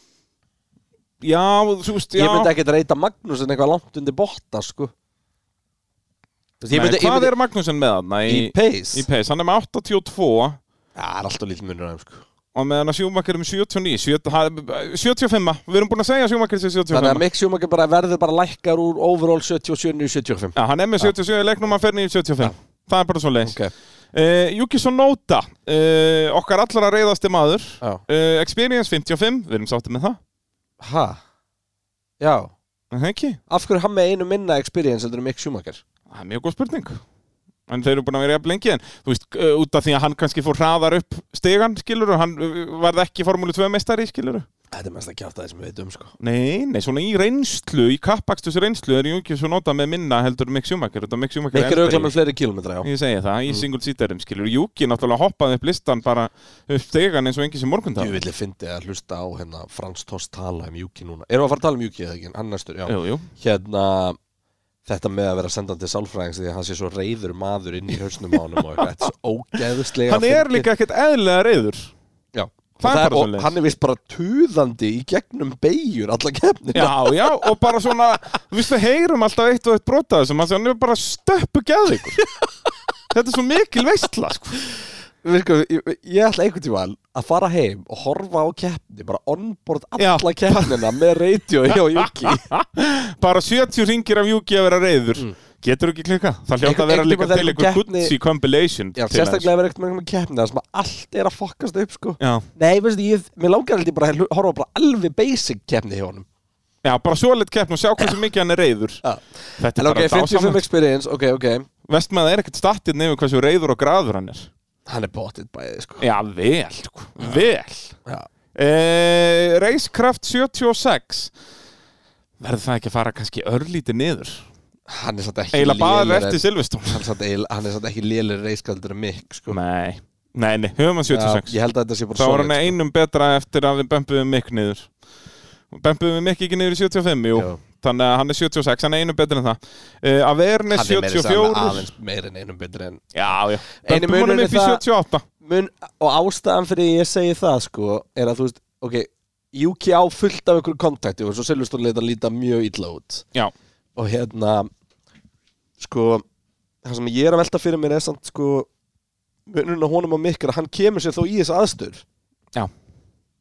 Já, þú veist, já Ég myndi ekki reyta Magnús en eitthvað langt undir Bottas, sko. Þú veist, Ég Nei, myndi, ég hvað myndi, er Magnúsin með hann? í pace? Í pace, hann er með 82 Það er alltaf lítið munur á þeim, sko. og meðan að Schumacher er með 79 70, ha- 75, við erum búin að segja að Schumacher sé Þannig að 75 Mick Schumacher bara verður bara lækkar úr overall 77 í 75. Já, hann er með 77 í leiknum, hann fer niður í 75 Það er bara svo leiðis okay. Ok, uh, Juki Sonóta, uh, okkar allra reyðasti maður já. uh, Experience 55, við erum sáttið með það Hæ? Já. Er Það ekki, Af hverju er hann með einu minna experience heldur en Mick Schumacher? það er mjög góð spurning En þeir eru búin að vera jafn lengi en þú veist, uh, út af því að hann kannski fór hraðar upp stegan, skilur, og hann uh, varð ekki formúlu 2 meistari, skilur Þetta er mest að kjáta þessum við veitum, sko. Nei, nei, svona í reynslu, í kappakstus reynslu er Júkjus og nota með minna heldur Mick Schumacher, þetta Mick Schumacher Mick er auðvitað eldri. með Mm. fleiri kilómetra, já. Ég segi það, í single seaterum skilur Júki náttúrulega hoppaði upp listan bara upp stegan eins og engi sem morgundag Ég vil ég fyndi að hlusta á hérna Frans Toss tala um Juki núna. Erum við að fara að tala um Juki eða ekki? Hann næstur, já. Jú, jú, hérna þetta með að vera sendandi sálfræðings því að hann sé svo reyður maður inn í hausnum ánum og eitthvað, þetta er svo ógeðslega hann er líka ekkert eðlega reyður já, og, Það er það, bara og svoleiðis. hann er vist bara tuðandi í gegnum beigjur alla kefnina Já, já, og bara svona, þú veist við heyrum alltaf eitt og eitt brotaði sem hann er bara stöppu geði Þetta er svo mikil veistla, sko Virku, ég, ég ætla einhvern tíma að fara heim og horfa á keppni, bara onboard Já. alla keppnina með radio hjá Juki Bara 70 ringir af Júki að vera reyður Getur ekki klika? Það hljóta Einhver- að vera Mm. einhvern líka tímann þegar til einhver keppni- Gucci compilation já, til hans. sérstaklega verið eitthvað með einhverjum keppni þar sem að allt er að fokkast upp sko. Já, nei, veistu, ég, mér langar aldrei bara að horfa bara alveg basic keppni hjá honum Já, bara svoleitt keppn og sjá hversu mikið hann er reyður Já. Þetta en er ok, bara 55 dásamlegt experience, ok, ok Vestmaður er ekkert statið nefnir hversu reyður og graður hann er Hann er bóttið bæðið sko Já, vel, sko. vel Já. e, Reiskraft 76 Verður það ekki að fara kannski örlítið niður Hann er satt ekki Eila bara lélegri- eftir Silveston hann, er satt eil, hann er satt ekki lélir reiskaldur en mikk sko Nei, nei, nei, höfum hann 76 Já, Ég held að þetta sé bara Þá var hann solid, einum betra eftir að við bempuðum mikk niður Bempuðum mikk ekki niður í 75, jú Já. Þannig að hann er 76, hann er einum betra en það e, Avernes Hann er meira sem 74 aðeins meira en einum betri en Já, já Eini Bömpum honum munurinn er upp í það- 78 Mun, Og ástæðan fyrir ég segi það sko Er að þú veist, ok Juki á fullt af einhverju kontakti Og svo Silveston leita líta mjög illa út Já, Og hérna Sko það sem ég er að velta fyrir mér er samt sko munurinn á honum og mikil að hann kemur sér þó í þess aðstur Já.